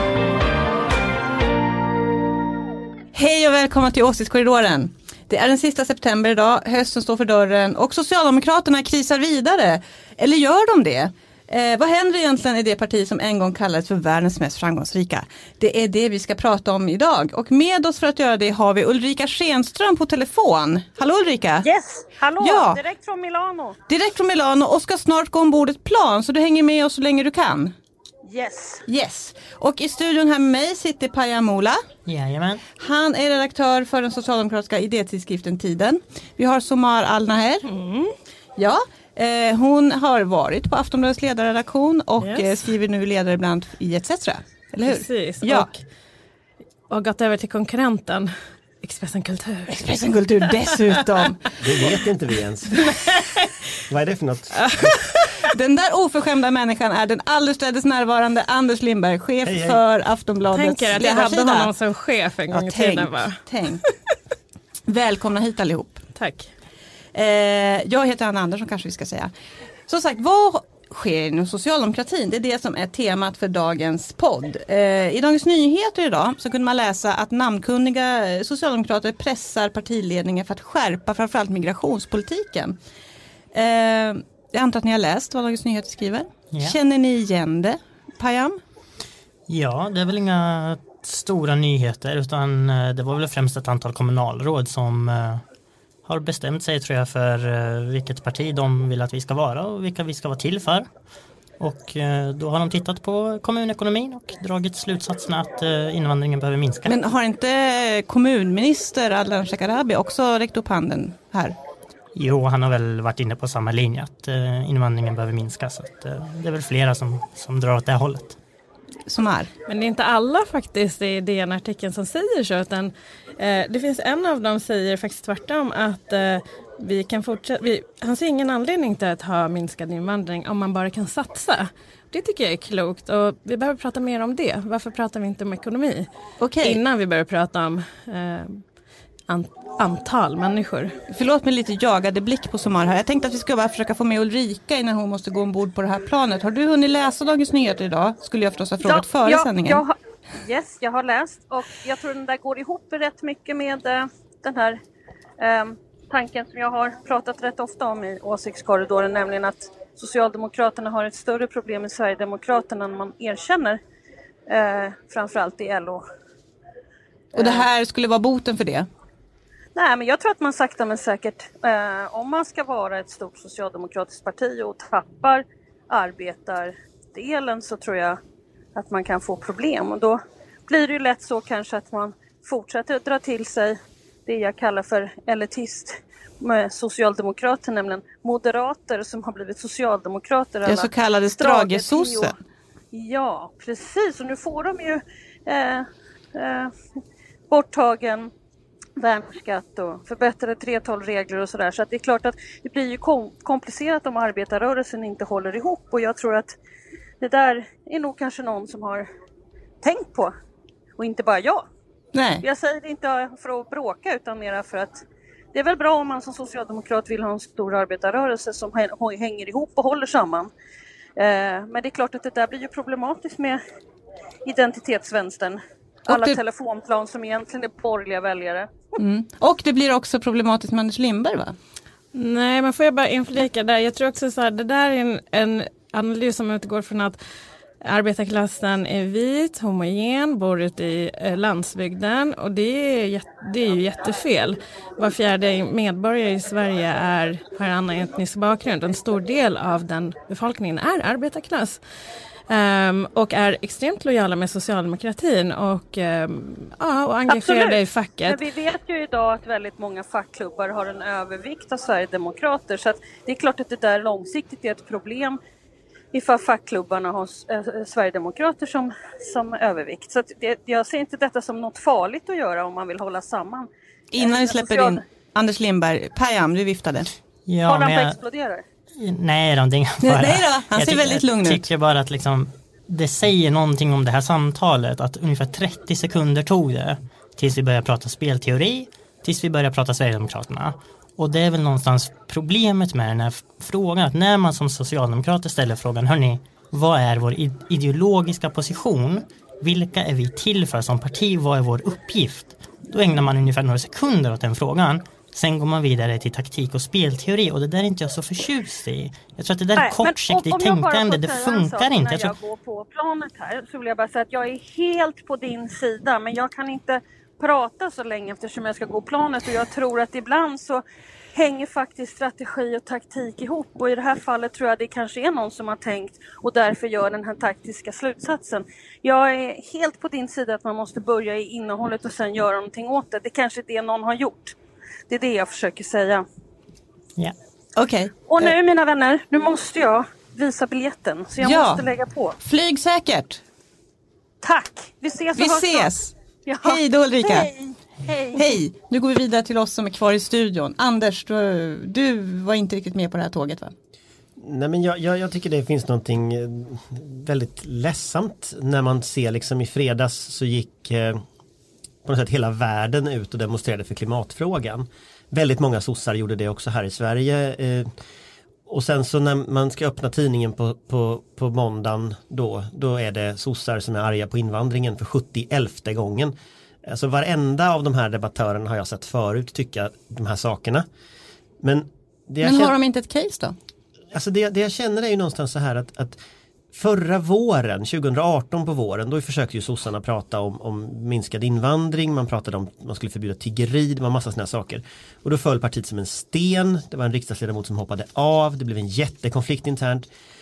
Hej och välkomna till Åsiktskorridoren. Det är den sista september idag, hösten står för dörren och Socialdemokraterna krisar vidare. Eller gör de det? Eh, vad händer egentligen i det parti som en gång kallades för världens mest framgångsrika? Det är det vi ska prata om idag och med oss för att göra det har vi Ulrika Schenström på telefon. Hallå Ulrika! Yes, hallå, Ja. direkt från Milano. Direkt från Milano och ska snart gå ombord ett plan så du hänger med oss så länge du kan. Yes. Yes. Och i studion här med mig sitter Paja Mola. Jajamän. Han är redaktör för den socialdemokratiska idétidskriften Tiden. Vi har Somar Al-Naher. Ja, eh, hon har varit på Aftonbladets ledarredaktion och Yes. eh, skriver nu ledare bland i ETC. Eller hur? Precis. Ja. Och, och gått över till konkurrenten Expressen Kultur. Expressen Kultur dessutom. Det vet inte vi ens. Vad är det för något? Den där oförskämda människan är den allestädes närvarande Anders Lindberg, chef Hej, hej. för Aftonbladets Tänk er att jag hade honom som chef en gång Ja, i tänk, tiden. Va? tänk. Välkomna hit allihop. Tack. Eh, jag heter Anna Andersson kanske vi ska säga. Som sagt, vad sker inom socialdemokratin? Det är det som är temat för dagens podd. Eh, I Dagens Nyheter idag så kunde man läsa att namnkunniga socialdemokrater pressar partiledningen för att skärpa framförallt migrationspolitiken. Eh, jag antar att ni har läst vad Dagens Nyheter skriver. Ja. Känner ni igen det? Payam? Ja, det är väl inga stora nyheter utan eh, det var väl främst ett antal kommunalråd som eh, har bestämt sig tror jag för eh, vilket parti de vill att vi ska vara och vilka vi ska vara till för. Och eh, då har de tittat på kommunekonomin och dragit slutsatsen att eh, invandringen behöver minska. Men har inte kommunminister Ardalan Shekarabi också räckt upp handen här? Jo, han har väl varit inne på samma linje att invandringen behöver minska så att, det är väl flera som, som drar åt det hållet. Som är? Men det är inte alla faktiskt i DN-artikeln som säger så. Utan, det finns en av dem säger faktiskt tvärtom att eh, vi kan fortsätta. Vi, han ser ingen anledning till att ha minskad invandring om man bara kan satsa. Det tycker jag är klokt och vi behöver prata mer om det. Varför pratar vi inte om ekonomi? Okej. Innan vi börjar prata om eh, an, antal människor. Förlåt mig lite jagade blick på Somar här. Jag tänkte att vi ska bara försöka få med Ulrika innan hon måste gå ombord på det här planet. Har du hunnit läsa Dagens Nyheter idag? Skulle jag förstås ha frågat före ja, sändningen. Jag har, yes, jag har läst och jag tror den där går ihop rätt mycket med eh, den här ehm, tanken som jag har pratat rätt ofta om i åsiktskorridoren, nämligen att Socialdemokraterna har ett större problem med Sverigedemokraterna än man erkänner. Eh, framförallt i LO. Och det här skulle vara boten för det? Nej, men jag tror att man sakta men säkert, eh, om man ska vara ett stort socialdemokratiskt parti och tappar arbetardelen så tror jag att man kan få problem. Och då blir det ju lätt så kanske att man fortsätter att dra till sig det jag kallar för elitist med socialdemokrater, nämligen moderater som har blivit socialdemokrater. Alla så kallade Strage Strage-sossen. Ja, precis. Och nu får de ju eh, eh, borttagen värnskatt och förbättrade 3.12-regler och sådär. Så att det är klart att det blir ju kom komplicerat om arbetarrörelsen inte håller ihop och jag tror att det där är nog kanske någon som har tänkt på och inte bara jag. Nej. Jag säger det inte för att bråka utan mera för att det är väl bra om man som socialdemokrat vill ha en stor arbetarrörelse som hä- hänger ihop och håller samman. Eh, men det är klart att det där blir ju problematiskt med identitetsvänstern. Alla det- telefonplan som egentligen är borgerliga väljare. Mm. Och det blir också problematiskt med Anders Lindberg va? Nej, men får jag bara inflika där. Jag tror också så här, det där är en, en analys som utgår från att arbetarklassen är vit, homogen, bor ute i eh, landsbygden och det är, det är ju jättefel. Var fjärde medborgare i Sverige är, har annan etnisk bakgrund. En stor del av den befolkningen är arbetarklass. Ehm, och är extremt lojala med socialdemokratin och, um, ja, och engagerade Absolut. i facket. Men vi vet ju idag att väldigt många fackklubbar har en övervikt av Sverigedemokrater så att det är klart att det där långsiktigt är ett problem ifall fackklubbarna har äh, Sverigedemokrater som, som övervikt. Så att det, jag ser inte detta som något farligt att göra om man vill hålla samman. Innan vi Eh, släpper social- in Anders Lindberg, Payam, du viftade. Ja, Håller han jag, explodera? nej då, det är Nej, fara. nej då, han ser tycker- väldigt lugn ut. Jag tycker bara att liksom, det säger någonting om det här samtalet att ungefär 30 sekunder tog det tills vi börjar prata spelteori, tills vi börjar prata Sverigedemokraterna. Och det är väl någonstans problemet med den här frågan, att när man som socialdemokrater ställer frågan, hörni, vad är vår ideologiska position? Vilka är vi till för som parti? Vad är vår uppgift? Då ägnar man ungefär några sekunder åt den frågan. Sen går man vidare till taktik och spelteori och det där är inte jag så förtjust i. Jag tror att det där är kortsiktigt tänkande, det funkar inte. Jag, tror... jag går på planet här så vill jag bara säga att jag är helt på din sida men jag kan inte prata så länge eftersom jag ska gå planet och jag tror att ibland så hänger faktiskt strategi och taktik ihop och i det här fallet tror jag det kanske är någon som har tänkt och därför gör den här taktiska slutsatsen. Jag är helt på din sida att man måste börja i innehållet och sen göra någonting åt det. Det kanske är det någon har gjort. Det är det jag försöker säga. Ja. Okej. Okay. Och nu mina vänner, nu måste jag visa biljetten så jag ja. måste lägga på. Flyg säkert! Tack! Vi ses Vi ses! Ja. Hej då Ulrika! Hej. Hej. Hej! Nu går vi vidare till oss som är kvar i studion. Anders, du, du var inte riktigt med på det här tåget va? Nej men jag, jag, jag, tycker det finns någonting eh, väldigt ledsamt när man ser liksom i fredags så gick eh, på något sätt hela världen ut och demonstrerade för klimatfrågan. Väldigt många sossar gjorde det också här i Sverige. Eh, och sen så när man ska öppna tidningen på, på, på måndagen då, då är det sossar som är arga på invandringen för 71 gången. Alltså varenda av de här debattörerna har jag sett förut tycka de här sakerna. Men, Men har känner, de inte ett case då? Alltså det, det jag känner är ju någonstans så här att, att Förra våren, 2018 på våren, då försökte ju sossarna prata om, om minskad invandring, man pratade om att man skulle förbjuda tiggeri, det var massa sådana saker. Och då föll partiet som en sten, det var en riksdagsledamot som hoppade av, det blev en jättekonflikt internt.